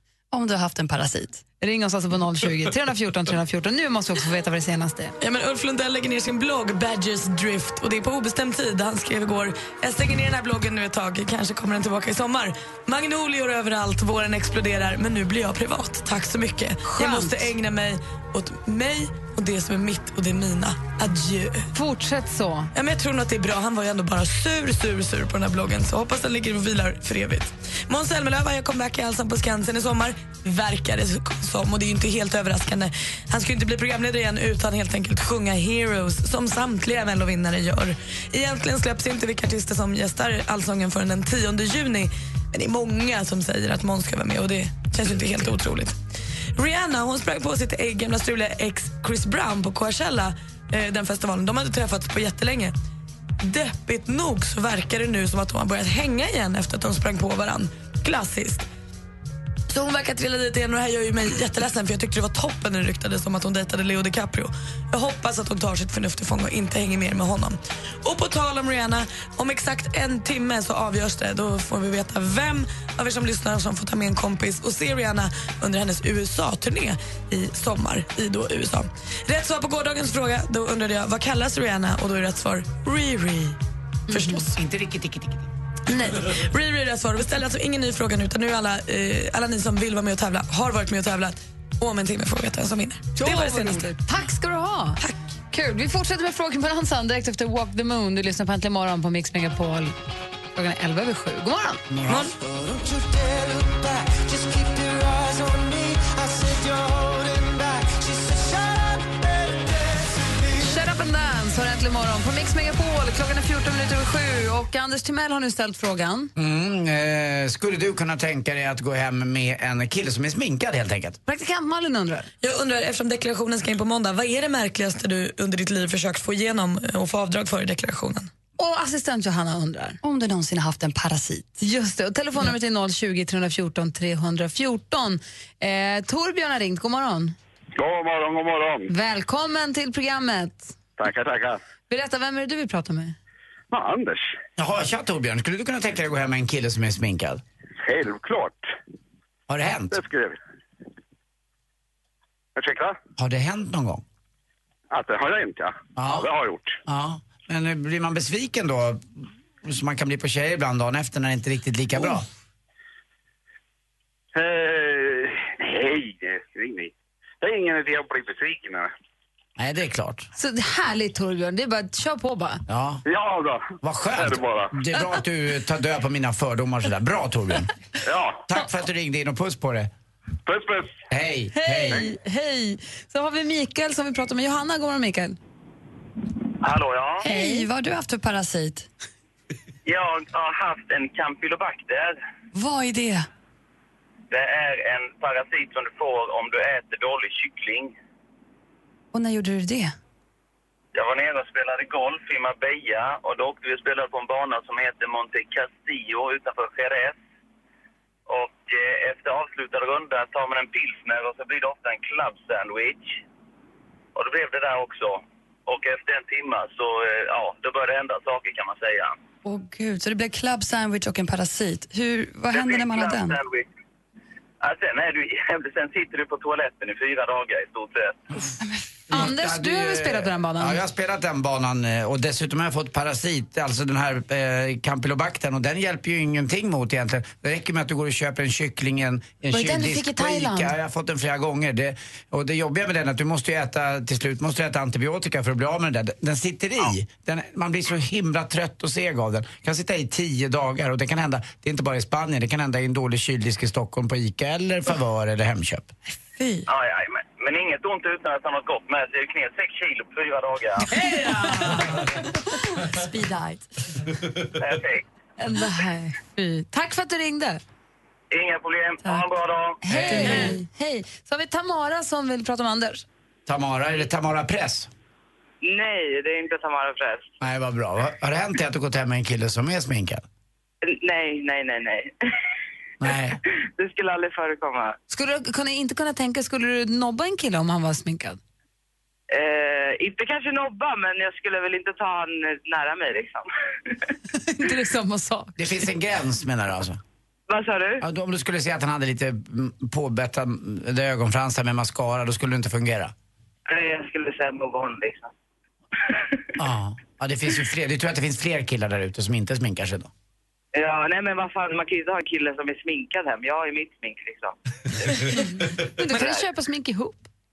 Om du har haft en parasit. Ring oss alltså på 020 314 314. Nu måste vi också få veta vad det senaste är. Ja, men Ulf Lundell lägger ner sin blogg Badgers Drift och det är på obestämd tid. Han skrev igår, jag stänger ner den här bloggen nu ett tag, kanske kommer den tillbaka i sommar. Magnolior överallt, våren exploderar, men nu blir jag privat. Tack så mycket. Jag måste ägna mig åt mig och det som är mitt och det mina. Adjö. Fortsätt så. Ja, men jag tror nog att det är bra. Han var ju ändå bara sur, sur, sur på den här bloggen. Så hoppas den ligger och vilar för evigt. Måns Zelmerlöw, jag kom back i Allsång på Skansen i sommar. Verkar det som, och det är ju inte helt överraskande. Han ska ju inte bli programledare igen utan helt enkelt sjunga Heroes som samtliga Mellovinnare gör. Egentligen släpps inte vilka artister som gästar Allsången förrän den 10 juni. Men det är många som säger att Måns ska vara med och det känns ju inte helt otroligt. Rihanna hon sprang på sitt eh, gamla struliga ex Chris Brown på Coachella, eh, den festivalen. De hade träffats på jättelänge. Deppigt nog så verkar det nu som att de har börjat hänga igen efter att de sprang på varann. Klassiskt. Så hon verkar trilla dit igen och det här gör ju mig jätteledsen för jag tyckte det var toppen när det ryktades om att hon dejtade Leo DiCaprio. Jag hoppas att hon tar sitt förnuft till fånga och inte hänger mer med honom. Och på tal om Rihanna, om exakt en timme så avgörs det. Då får vi veta vem av er som lyssnar som får ta med en kompis och se Rihanna under hennes USA-turné i sommar i då USA. Rätt svar på gårdagens fråga, då undrade jag vad kallas Rihanna och då är rätt svar Riri. Förstås. Inte riktigt, riktigt, riktigt. Nej. Riri är rätt svar. Vi ställer alltså ingen ny fråga nu utan nu är alla, eh, alla ni som vill vara med och tävla har varit med och tävlat. Och om en timme får vi veta vem som vinner. det var det senaste. Tack ska du ha. Tack. Kul. Vi fortsätter med frågebalansen direkt efter Walk the Moon. Du lyssnar på Äntligen morgon på Mix Megapol. Klockan är 11 över 7. God morgon. morgon. Shut up and dance har Äntligen morgon på Mix Megapol. Klockan är 14 minuter över 7 och Anders Timell har nu ställt frågan. Mm, eh, skulle du kunna tänka dig att gå hem med en kille som är sminkad helt enkelt? Praktikant Malin undrar. Jag undrar, eftersom deklarationen ska in på måndag, vad är det märkligaste du under ditt liv försökt få igenom eh, och få avdrag för i deklarationen? Och assistent Johanna undrar. Om du någonsin har haft en parasit. Just det, och telefonnumret är 020 314 314. Eh, Torbjörn har ringt, god morgon. God morgon, god morgon. Välkommen till programmet. Tackar, tackar. Berätta, vem är det du vill prata med? Ja, Anders, Jaha, tja Torbjörn. Skulle du kunna tänka dig att gå hem med en kille som är sminkad? självklart. Har det hänt? Det skulle jag vilja. Ursäkta? Har det hänt någon gång? Att det har jag inte, ja. ja. Det har jag gjort. Ja. Men eh, blir man besviken då? Som man kan bli på tjejer ibland dagen efter när det inte är riktigt Oh. lika bra. Eh, nej, det är ingen- det är ingen idé att bli besviken. nej. Nej, det är klart. Så det är härligt Torbjörn, det är bara kör på bara. Ja. Ja då. Vad Det är skönt. Mm. det bara. Det är bra att du tar död på mina fördomar och sådär. Bra Torbjörn. Ja, Tack för att du ringde in och puss på dig. puss puss. Hej. Hej, hej. Så har vi Mikael som vill prata med. Johanna, god morgon Mikael. Hallå ja. Hej, vad har du haft för parasit? Jag har haft en campylobacter. Vad är det? Det är en parasit som du får om du äter dålig kyckling. Och när gjorde du det? Jag var nere och spelade golf i Marbella och då åkte vi och spelade på en bana som heter Monte Castillo utanför Jerez. Och eh, efter avslutad runda tar man en pilsner och så blir det ofta en club sandwich. Och då blev det där också. Och efter en timma så, eh, ja, då började det hända saker kan man säga. Åh gud, så det blev club sandwich och en parasit. Hur, vad händer när man har den? Sandwich. Ja, sen, är du, jävligt- sen sitter du på toaletten i fyra dagar i stort sett. Anders, Mm. Ja, du har väl spelat på den banan? Ja, jag har spelat den banan eh, och dessutom har jag fått parasit, alltså den här eh, campylobactern och den hjälper ju ingenting mot egentligen. Det räcker med att du går och köper en kyckling, en, en Var det den du kyldisk fick i på Thailand? Ica. Jag har fått den flera gånger. Det, och det jobbiga med den är att du måste ju äta, till slut måste du äta antibiotika för att bli av med den där. Den sitter i. Den, man blir så himla trött och seg av den. Kan sitta i tio dagar och det kan hända, det är inte bara i Spanien, det kan hända i en dålig kyldisk i Stockholm på Ica eller Favör eller Hemköp. Aj, aj, men, men inget ont utan att ha något gott med sig. Jag gick ner 6 kilo på fyra dagar. Speed-eyed. Perfekt. Nej, fy. Tack för att du ringde. Inga problem. Ha en bra dag. Hej. Hej. Så har vi Tamara som vill prata om Anders. Tamara, är det Tamara Press? Nej, det är inte Tamara Press. Nej, vad bra. Har- Har det hänt dig att du gått hem med en kille som är sminkad? Nej, nej, nej, nej. Nej. Det skulle aldrig förekomma. Skulle du kunna, inte kunna tänka, skulle du nobba en kille om han var sminkad? Eh, inte kanske nobba, men jag skulle väl inte ta han nära mig liksom. inte det är liksom samma sak. Det finns en gräns menar du alltså? Vad sa du? Ja, då om du skulle se att han hade lite mm, påbättade ögonfransar med mascara, då skulle det inte fungera? Nej, jag skulle säga någon liksom. Ja. Ja, det finns ju fler. Du tror att det finns fler killar där ute som inte sminkar sig då? Ja, nej men vad fan, man kan ju inte ha en kille som är sminkad hem. Jag har ju mitt smink liksom. Men då kan du köpa smink ihop.